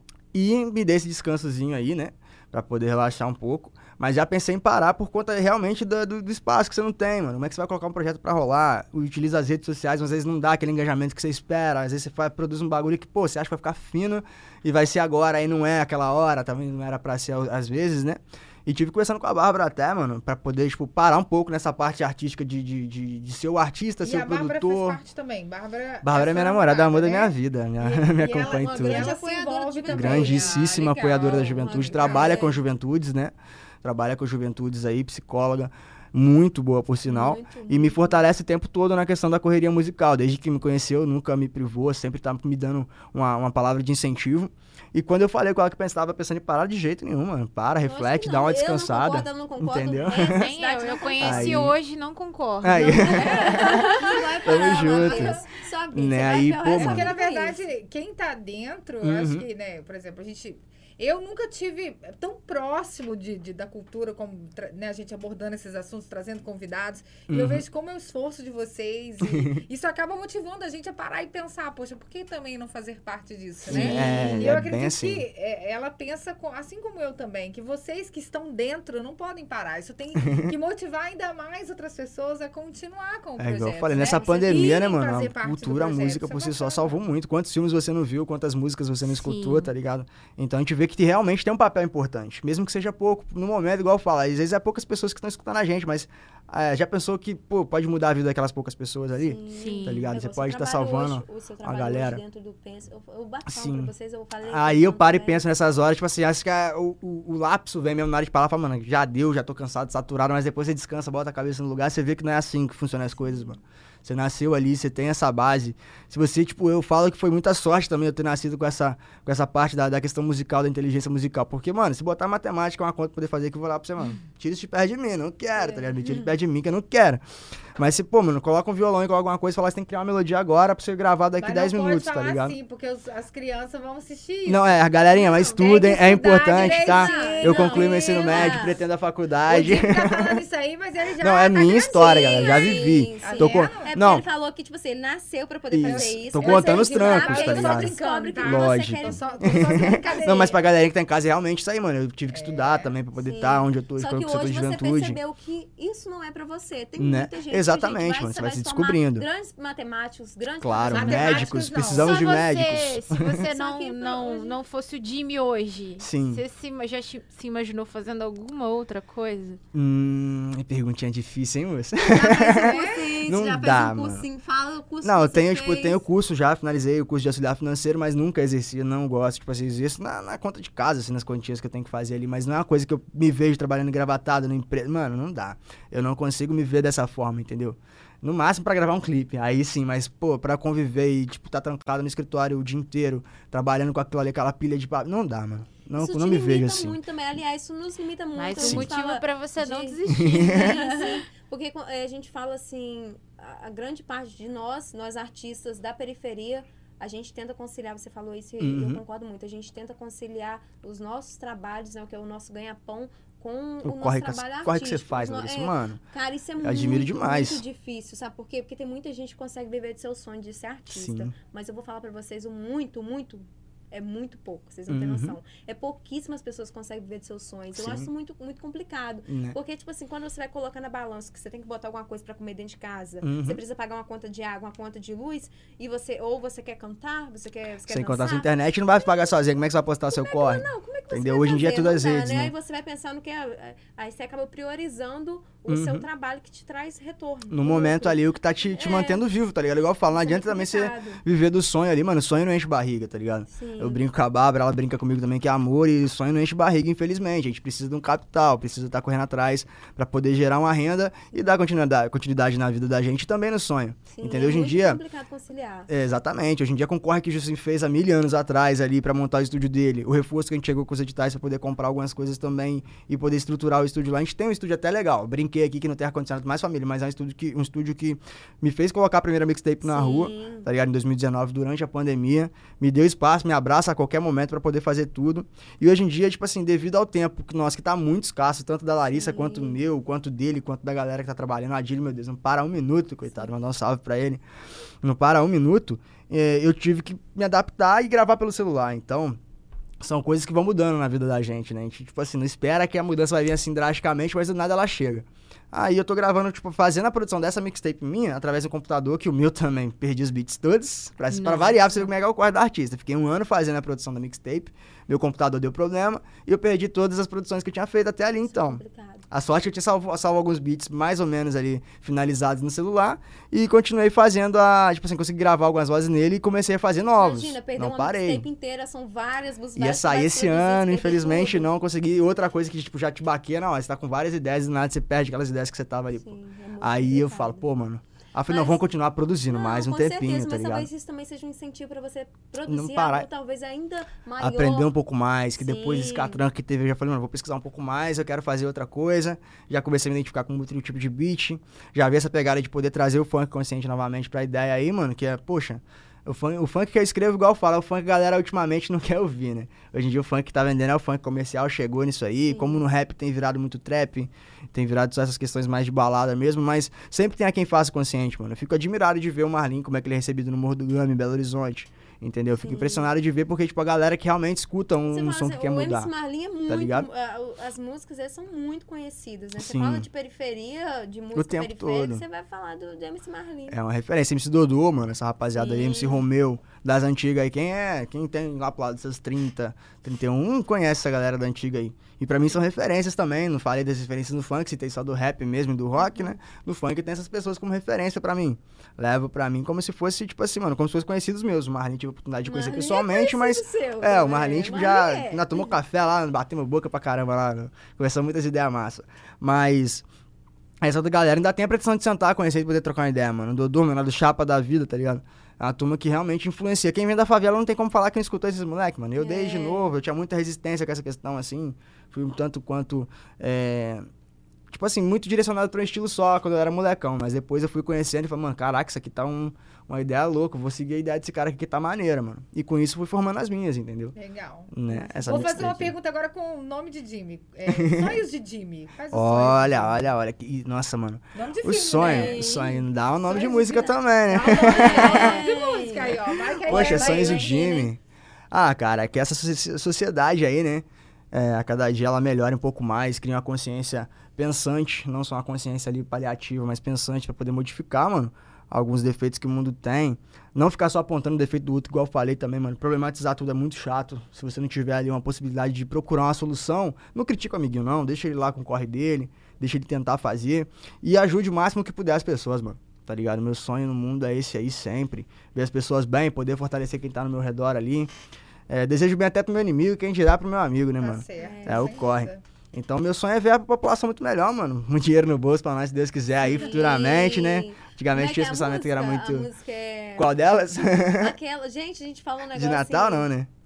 E me dei esse descansozinho aí, né? Pra poder relaxar um pouco. Mas já pensei em parar por conta realmente do, do- do espaço que você não tem, mano. Como é que você vai colocar um projeto pra rolar? Utiliza as redes sociais, mas às vezes não dá aquele engajamento que você espera. Às vezes você faz, produz um bagulho que, pô, você acha que vai ficar fino e vai ser agora, aí não é aquela hora, também não era pra ser às vezes, né? E tive conversando com a Bárbara até, mano, pra poder, tipo, parar um pouco nessa parte artística de, de, de, de ser o artista, E ser a o Bárbara faz produtor. parte também. Bárbara, Bárbara é minha namorada, amor da né? minha vida. Minha, E- me e acompanha ela, em uma tudo. grande Ela se foi a dona envolve de também. grandíssima Ah, apoiadora da legal. juventude, trabalha é. com juventudes, né? Trabalha com juventudes aí, psicóloga, muito boa por sinal. Muito, E me muito. fortalece o tempo todo na questão da correria musical. Desde que me conheceu, nunca me privou, sempre tá me dando uma, uma palavra de incentivo. E quando eu falei com ela que pensava pensando em parar de jeito nenhum, mano. Para, Lógico reflete, dá não. uma Eu não descansada. concordo, ela não concorda, entendeu? o resto da Nem eu, não eu conheci Aí- hoje não concordo. Aí. Não vai Tamo parar, junto. Só Né, aí, pô, É porque, na verdade, quem tá dentro, eu acho Uhum. que, né, por exemplo, a gente. Eu nunca tive tão próximo de, de- da cultura como né, a gente abordando esses assuntos, trazendo convidados. E eu Uhum. vejo como é o esforço de vocês. Isso acaba motivando a gente a parar e pensar, poxa, por que também não fazer parte disso, né? É, E é eu acredito assim. que é, ela pensa, assim como eu também, que vocês que estão dentro não podem parar. Isso tem que motivar ainda mais outras pessoas a continuar com o É projeto. igual eu falei, né? nessa pandemia, né, mano? A cultura, a música é por si só salvou muito. Quantos filmes você não viu, quantas músicas você não escutou, Sim. tá ligado? Então a gente vê que realmente tem um papel importante. Mesmo que seja pouco, no momento, igual eu falo, às vezes é poucas pessoas que estão escutando a gente, mas é, já pensou que, pô, pode mudar a vida daquelas poucas pessoas ali? Sim. Tá ligado? É, Você pode estar trabalha salvando hoje, o seu a trabalho galera. hoje dentro do Pensa. Eu, eu bato palma Sim. pra vocês, eu falei. Aí eu paro e também. penso nessas horas, tipo assim, acho que é o, o, o lapso vem mesmo na hora de parar e falar, mano, já deu, já tô cansado, saturado, mas depois você descansa, bota a cabeça no lugar, você vê que não é assim que funcionam as coisas, mano. Você nasceu ali, você tem essa base. Se você, tipo, eu falo que foi muita sorte também eu ter nascido com essa, com essa parte da, da questão musical, da inteligência musical. Porque, mano, se botar matemática é uma conta pra poder fazer, que eu vou lá pra você, mano, tira isso de perto de mim, não quero, tá ligado? Me tira de perto de mim, que eu não quero. Mas se, pô, mano, coloca um violão e coloca alguma coisa e fala, você tem que criar uma melodia agora pra você gravar daqui Mas 10 não minutos, tá falar ligado? assim, porque os- as crianças vão assistir isso. Não, é, a galerinha, mas estudem, que é importante, tá? Eu concluí meu ensino médio, pretendo a faculdade. Tá falando isso aí, mas ele já Não, é tá minha história, galera, já Sim, vivi. sim. Tô com... É porque Não, ele falou que, tipo assim, ele nasceu pra poder Isso. fazer isso. Tô contando os trancos, tá só ligado? que Lógico. você só, só. Não, mas pra galera que tá em casa, é realmente isso aí, mano. Eu tive que estudar também pra poder estar onde eu tô, Só com que o setor hoje de você juventude. percebeu que isso não é pra você. Tem Né? muita gente Exatamente, mano, você vai se descobrindo. Grandes matemáticos, grandes Claro, Matemáticos, médicos, não. precisamos Só de você, médicos. se você não, que não, não fosse o Jimmy hoje, Sim. você se, já se imaginou fazendo alguma outra coisa? Hum, perguntinha difícil, hein, moça? Fez Não já dá, fez um mano. cursinho. Fala o curso Não, que eu você tenho, tipo, tenho curso já, finalizei o curso de auxiliar financeiro, mas nunca exerci, não gosto, tipo assim, exerço na, na conta de casa, assim, nas quantias que eu tenho que fazer ali, mas não é uma coisa que eu me vejo trabalhando engravatado no empresa. Mano, não dá. Eu não consigo me ver dessa forma, entendeu? No máximo pra gravar um clipe, aí sim, mas, pô, pra conviver e, tipo, tá trancado no escritório o dia inteiro, trabalhando com aquilo ali, aquela pilha de papo, não dá, mano. Não, isso não me limita vejo assim. muito também. Aliás, isso nos limita muito. Um gente motivo fala pra você não de- desistir. Sim, sim. Porque eh, a gente fala assim, a, grande parte de nós, nós artistas da periferia, a gente tenta conciliar, você falou isso e Uhum. eu concordo muito, a gente tenta conciliar os nossos trabalhos, né, o que é o nosso ganha-pão, com o, O nosso corre, que- trabalho corre que você faz, no- Larissa, é, mano. Cara, isso é muito, admiro demais. muito difícil, sabe por quê? Porque tem muita gente que consegue viver do seu sonho de ser artista. Sim. Mas eu vou falar pra vocês, o muito, muito é muito pouco, vocês não têm Uhum. noção. É pouquíssimas pessoas que conseguem viver de seus sonhos. Eu Sim. acho isso muito, muito complicado. Né? Porque, tipo assim, quando você vai colocar na balança que você tem que botar alguma coisa pra comer dentro de casa, Uhum. você precisa pagar uma conta de água, uma conta de luz, e você, ou você quer cantar, você quer, você quer Sem contar dançar. sua internet, não vai pagar sozinho. Como é que você vai postar seu corre? Não, como é Entendeu? Hoje em dia é tudo às dá, redes, né? Aí você vai pensando que... é- Aí você acaba priorizando o Uhum. seu trabalho que te traz retorno. No momento ali, o que tá te, te É. mantendo vivo, tá ligado? Igual eu falo, não é adianta também muito você viver do sonho ali, mano. Sonho não enche barriga, tá ligado? Sim. Eu brinco com a Bárbara, ela brinca comigo também que é amor e sonho não enche barriga, infelizmente. A gente precisa de um capital, precisa estar correndo atrás pra poder gerar uma renda e dar continuidade, continuidade na vida da gente também no sonho. Sim, entendeu? é Hoje em dia, complicado conciliar. É, exatamente. Hoje em dia, com o corre que o Justin fez há mil anos atrás ali pra montar o estúdio dele, o reforço que a gente chegou com os editais pra poder comprar algumas coisas também e poder estruturar o estúdio lá. A gente tem um estúdio até legal. Brinquei aqui que não tem ar-condicionado mais família, mas é um estúdio que, um estúdio que me fez colocar a primeira mixtape na Sim. rua, tá ligado? Em 2019, durante a pandemia. Me deu espaço, me abraça a qualquer momento pra poder fazer tudo. E hoje em dia, tipo assim, devido ao tempo que nosso que tá muito escasso, tanto da Larissa Sim. quanto meu, quanto dele, quanto da galera que tá trabalhando. A Adílio, meu Deus, não para um minuto, coitado. Mandar um salve pra ele não para um minuto, é, eu tive que me adaptar e gravar pelo celular. Então, são coisas que vão mudando na vida da gente, né? A gente, tipo assim, não espera que a mudança vai vir assim drasticamente, mas do nada ela chega. Aí eu tô gravando, tipo, fazendo a produção dessa mixtape minha através do computador, que o meu também perdi os beats todos, pra, pra variar, pra você ver como é que é o corre do artista. Fiquei um ano fazendo a produção da mixtape, meu computador deu problema, e eu perdi todas as produções que eu tinha feito até ali, então. Complicado. A sorte é que eu tinha salvo, salvo alguns beats mais ou menos ali finalizados no celular e continuei fazendo a. Tipo assim, consegui gravar algumas vozes nele e comecei a fazer novos. Imagina, perder não uma parei. mixtape inteira, são várias músicas. Ia sair esse ano, infelizmente tudo. não consegui. Outra coisa que tipo, já te baqueia, não, ó, você tá com várias ideias e nada, você perde aquelas ideias que você tava ali. Sim, é Aí eu complicado. falo, pô, mano. Aí eu falei, não, Mas- vamos continuar produzindo mais um tempinho, certeza, tá mas ligado? talvez isso também seja um incentivo pra você produzir parar. algo talvez ainda maior. aprender um pouco mais, que depois desse Sim. catranco que teve, eu já falei, mano, vou pesquisar um pouco mais, eu quero fazer outra coisa. Já comecei a me identificar com muito tipo de beat. Já vi essa pegada de poder trazer o funk consciente novamente pra ideia aí, mano, que é, poxa, o funk, o funk que eu escrevo, igual eu falo, é o funk que a galera ultimamente não quer ouvir, né? Hoje em dia o funk que tá vendendo é o funk comercial, chegou nisso aí. Sim. Como no rap tem virado muito trap, tem virado só essas questões mais de balada mesmo, mas sempre tem a quem faça consciente, mano. Eu fico admirado de ver o Marlin, como é que ele é recebido no Morro do Gama, em Belo Horizonte. Entendeu? Eu fico Sim. impressionado de ver, porque, tipo, a galera que realmente escuta um, Você um som assim, que quer o mudar. MC Marlin é muito. ligado? ah, o- as músicas dele são muito conhecidas, né? Você Sim. fala de periferia, de música tempo periférica, todo. você vai falar do, do MC Marlin. É uma referência. MC Dodô, mano, essa rapaziada aí, Sim. MC Romeu, das antigas aí. Quem é? Quem tem lá pro lado dos seus 30, 31, conhece essa galera da antiga aí. E pra mim são referências também. Não falei das referências no funk, citei só do rap mesmo e do rock, né? No funk tem essas pessoas como referência pra mim. Levo pra mim como se fosse, tipo assim, mano, como se fosse conhecidos meus. O Marlin tive a oportunidade de conhecer é pessoalmente, mas. seu, É, o? Marlin, tipo, já. é. Ainda tomou café lá, batemos boca pra caramba lá. né? Conversamos muitas ideias massa. Mas. Essa outra galera ainda tem a pretensão de sentar, conhecer e poder trocar uma ideia, mano. Dodô, menor do Chapa da vida, tá ligado? É uma turma que realmente influencia. Quem vem da favela não tem como falar que não escutou esses moleques, mano. Eu desde É. novo, eu tinha muita resistência com essa questão, assim. Fui um tanto quanto. é, Tipo assim, muito direcionado pra um estilo só quando eu era molecão. Mas depois eu fui conhecendo e falei, mano, caraca, isso aqui tá um- uma ideia louca. Vou seguir a ideia desse cara aqui que tá maneira, mano. E com isso fui formando as minhas, entendeu? Legal. Né? Essa Vou fazer uma aí. pergunta agora com o nome de Jimmy. É, sonhos de Jimmy. Faz o sonho Olha, de olha, olha. que- Nossa, mano. Nome de O filme, sonho, né? o sonho. Dá um nome de Sonhos de música vida. também, né? Dá um nome de música aí, ó. Vai aí Poxa, vai, sonhos vai, vai. Jimmy. Ah, cara, que essa soci- sociedade aí, né? é, a cada dia ela melhora um pouco mais, cria uma consciência pensante, não só uma consciência ali paliativa, mas pensante pra poder modificar, mano, alguns defeitos que o mundo tem. Não ficar só apontando o defeito do outro, igual eu falei também, mano. Problematizar tudo é muito chato. Se você não tiver ali uma possibilidade de procurar uma solução, não critica o amiguinho, não. Deixa ele lá com o corre dele, deixa ele tentar fazer. E ajude o máximo que puder as pessoas, mano. Tá ligado? Meu sonho no mundo é esse aí sempre. Ver as pessoas bem, poder fortalecer quem tá no meu redor ali. É, desejo bem até pro meu inimigo, quem dirá pro meu amigo, né, Tá mano? certo. É, o corre. Então, meu sonho é ver a população muito melhor, mano. Muito dinheiro no bolso pra nós, se Deus quiser, aí futuramente, né? Antigamente é tinha esse é pensamento que era música? muito. Música é... Qual delas? Aquela... Gente, a gente falou um negócio De Natal, assim... não, né?